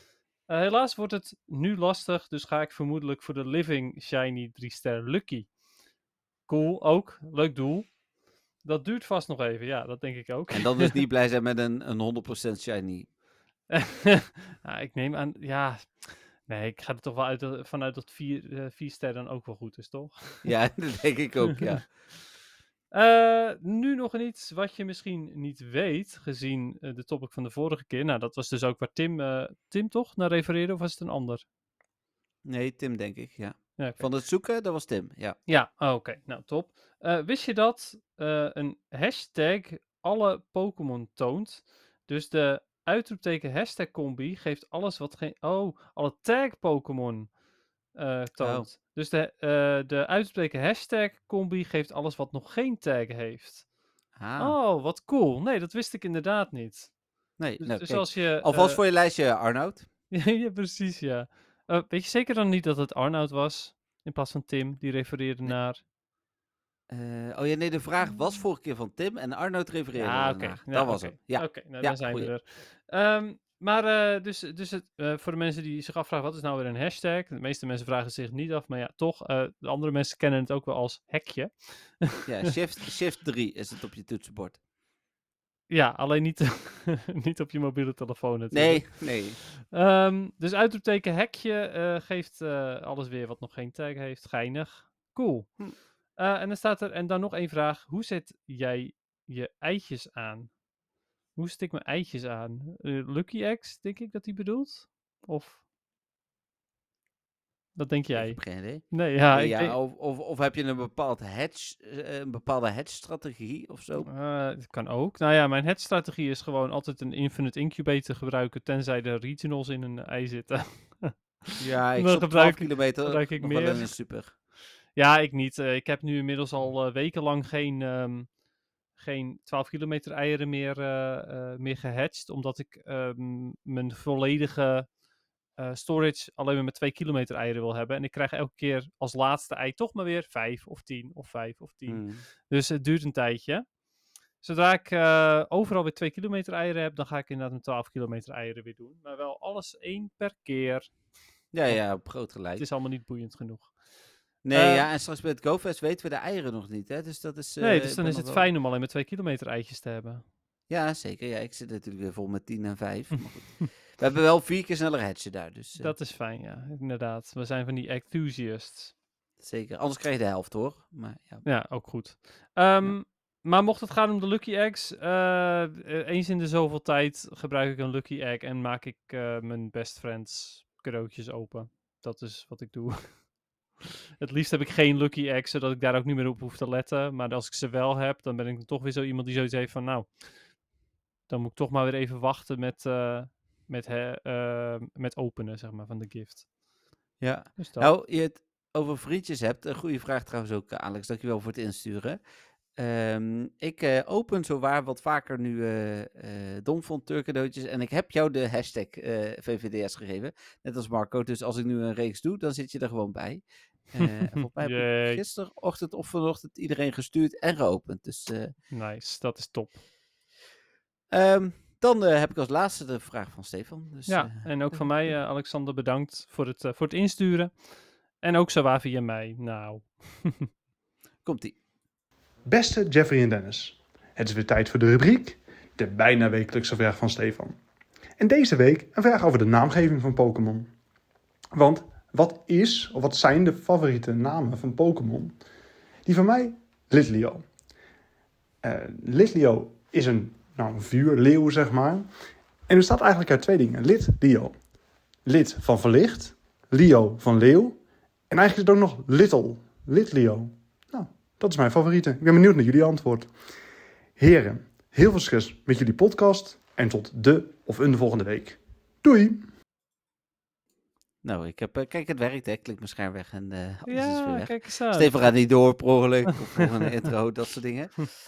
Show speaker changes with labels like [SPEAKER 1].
[SPEAKER 1] Helaas wordt het nu lastig, dus ga ik vermoedelijk voor de living shiny 3 sterren lucky. Cool, ook. Leuk doel. Dat duurt vast nog even, ja, dat denk ik ook.
[SPEAKER 2] En dan dus niet blij zijn met een, een 100% shiny.
[SPEAKER 1] nou, ik neem aan, ja. Nee, ik ga er toch wel uit, dat- vanuit dat 4 sterren ook wel goed is, toch?
[SPEAKER 2] Ja, dat denk ik ook, ja.
[SPEAKER 1] Eh, nu nog iets wat je misschien niet weet, gezien eh, de topic van de vorige keer. Nou, dat was dus ook waar Tim, Tim toch naar refereerde, of was het een ander?
[SPEAKER 2] Nee, Tim denk ik, ja. Van het zoeken, dat was Tim, ja.
[SPEAKER 1] Ja, oh, oké. Nou, top. Eh, wist je dat eh, een hashtag alle Pokémon toont? Dus de uitroepteken hashtag combi geeft alles wat geen... Oh, alle tag Pokémon eh, toont. Dus de, eh de uitroepteken hashtag combi geeft alles wat nog geen tag heeft.
[SPEAKER 2] Ah,
[SPEAKER 1] Oh, wat cool. Nee, dat wist ik inderdaad niet.
[SPEAKER 2] nee,
[SPEAKER 1] Dus,
[SPEAKER 2] nou,
[SPEAKER 1] dus
[SPEAKER 2] kijk.
[SPEAKER 1] als je...
[SPEAKER 2] Alvast
[SPEAKER 1] eh,
[SPEAKER 2] voor je lijstje, Arnoud.
[SPEAKER 1] ja, precies, ja. Eh, weet je zeker dan niet dat het Arnoud was? In plaats van Tim, die refereerde naar...
[SPEAKER 2] Eh, oh ja, nee, de vraag was vorige keer van Tim en Arnoud refereerde ernaar.
[SPEAKER 1] oké.
[SPEAKER 2] Dat
[SPEAKER 1] Ja,
[SPEAKER 2] was
[SPEAKER 1] oké.
[SPEAKER 2] hem. Ja.
[SPEAKER 1] Oké, nou,
[SPEAKER 2] Ja,
[SPEAKER 1] dan zijn
[SPEAKER 2] goeie.
[SPEAKER 1] we er. Ehm, maar eh, dus, dus het, eh, voor de mensen die zich afvragen, wat is nou weer een hashtag? De meeste mensen vragen zich niet af, maar ja, toch. de andere mensen kennen het ook wel als hekje.
[SPEAKER 2] Ja, shift, shift 3 is het op je toetsenbord.
[SPEAKER 1] Ja, alleen niet, niet op je mobiele telefoon natuurlijk.
[SPEAKER 2] Nee, nee.
[SPEAKER 1] Ehm, dus uitroepteken hekje geeft alles weer wat nog geen tag heeft. Geinig. Cool.
[SPEAKER 2] Hm.
[SPEAKER 1] Eh, en dan staat er, en dan nog één vraag. Hoe zet jij je eitjes aan? Hoe zet ik mijn eitjes aan? Eh, Lucky Eggs, denk ik dat hij bedoelt? Of? Dat denk
[SPEAKER 2] Ik
[SPEAKER 1] jij?
[SPEAKER 2] heb geen idee.
[SPEAKER 1] Nee, ja.
[SPEAKER 2] Nee,
[SPEAKER 1] ik
[SPEAKER 2] ja,
[SPEAKER 1] denk-
[SPEAKER 2] of, of, of heb je een, bepaald hedge, eh, een bepaalde hedge-strategie of zo?
[SPEAKER 1] Het kan ook. Nou ja, mijn headstrategie is gewoon altijd een infinite incubator gebruiken, tenzij de regionals in een ei zitten.
[SPEAKER 2] Ja, ik
[SPEAKER 1] Dan
[SPEAKER 2] stop 12
[SPEAKER 1] gebruik ik-
[SPEAKER 2] kilometer
[SPEAKER 1] gebruik ik
[SPEAKER 2] wel
[SPEAKER 1] meer.
[SPEAKER 2] een super.
[SPEAKER 1] Ja, ik niet. Eh, ik heb nu inmiddels al eh, wekenlang geen, ehm, geen 12 kilometer eieren meer, eh, meer gehatcht. Omdat ik ehm, mijn volledige storage alleen maar met 2 kilometer eieren wil hebben. En ik krijg elke keer als laatste ei toch maar weer 5 of 10 of 5 of 10.
[SPEAKER 2] Hmm.
[SPEAKER 1] Dus het duurt een tijdje. Zodra ik overal weer 2 kilometer eieren heb, dan ga ik inderdaad mijn 12 kilometer eieren weer doen. Maar wel alles één per keer.
[SPEAKER 2] Ja, ja, op groot gelijk.
[SPEAKER 1] Het is allemaal niet boeiend genoeg.
[SPEAKER 2] Nee,
[SPEAKER 1] Eh,
[SPEAKER 2] ja, en straks bij het GoFest weten we de eieren nog niet, hè? Dus dat is... eh,
[SPEAKER 1] nee,
[SPEAKER 2] ik
[SPEAKER 1] dus dan is het
[SPEAKER 2] wel-
[SPEAKER 1] fijn om alleen maar 2 kilometer eitjes te hebben.
[SPEAKER 2] Ja, zeker. Ja, ik zit natuurlijk weer vol met 10 en 5. Maar goed. We hebben wel vier keer sneller hatchen daar, dus eh,
[SPEAKER 1] Dat is fijn, ja, inderdaad. We zijn van die enthusiasts.
[SPEAKER 2] zeker. Anders krijg je de helft hoor. Maar ja.
[SPEAKER 1] Ja, ook goed. Ehm, Maar mocht het gaan om de Lucky Eggs, eh, eh, eens in de zoveel tijd gebruik ik een Lucky Egg en maak ik eh, mijn best friends cadeautjes open. Dat is wat ik doe. het liefst heb ik geen Lucky Egg, zodat ik daar ook niet meer op hoef te letten. Maar als ik ze wel heb, dan ben ik toch weer zo iemand die zoiets heeft van, nou, dan moet ik toch maar weer even wachten met, eh, met, eh, met openen, zeg maar, van de gift.
[SPEAKER 2] ja.
[SPEAKER 1] Dus dat.
[SPEAKER 2] Nou, je het over vriendjes hebt. Een goede vraag trouwens ook, Alex. Dankjewel voor het insturen. Ehm, ik eh, open zowaar wat vaker nu eh eh Domfont cadeautjes. En ik heb jou de hashtag VVDS gegeven. Net als Marco. Dus als ik nu een reeks doe, dan zit je er gewoon bij. Eh, en volgens mij heb ik gisterochtend of vanochtend iedereen gestuurd en geopend. Dus eh,
[SPEAKER 1] Nice, dat is top.
[SPEAKER 2] ehm, dan eh, heb ik als laatste de vraag van Stefan. Dus,
[SPEAKER 1] Ja,
[SPEAKER 2] eh,
[SPEAKER 1] en ook van mij, eh, Alexander, bedankt voor het, eh, voor het insturen. En ook zo via mij. Nou,
[SPEAKER 2] komt-ie.
[SPEAKER 3] Beste Jeffrey en Dennis, het is weer tijd voor de rubriek, de bijna wekelijkse vraag van Stefan. En deze week een vraag over de naamgeving van Pokémon. Want wat is, of wat zijn de favoriete namen van Pokémon? Die van mij, Litleo. Eh Litleo is een, nou, een vuurleeuw, zeg maar. En er staat eigenlijk uit twee dingen. Lit, Leo. Lit van verlicht, Leo van leeuw. En eigenlijk is het ook nog Little, Litleo. Nou, dat is mijn favoriete. Ik ben benieuwd naar jullie antwoord. Heren, heel veel succes met jullie podcast en tot de of een volgende week. Doei!
[SPEAKER 2] Nou, ik heb, eh, kijk, het werkt, hè. Ik klik mijn scherm weg en eh alles is weer
[SPEAKER 1] ja,
[SPEAKER 2] weg.
[SPEAKER 1] kijk eens.
[SPEAKER 2] Stefan gaat niet door, per ongeluk, of voor een intro, dat soort dingen.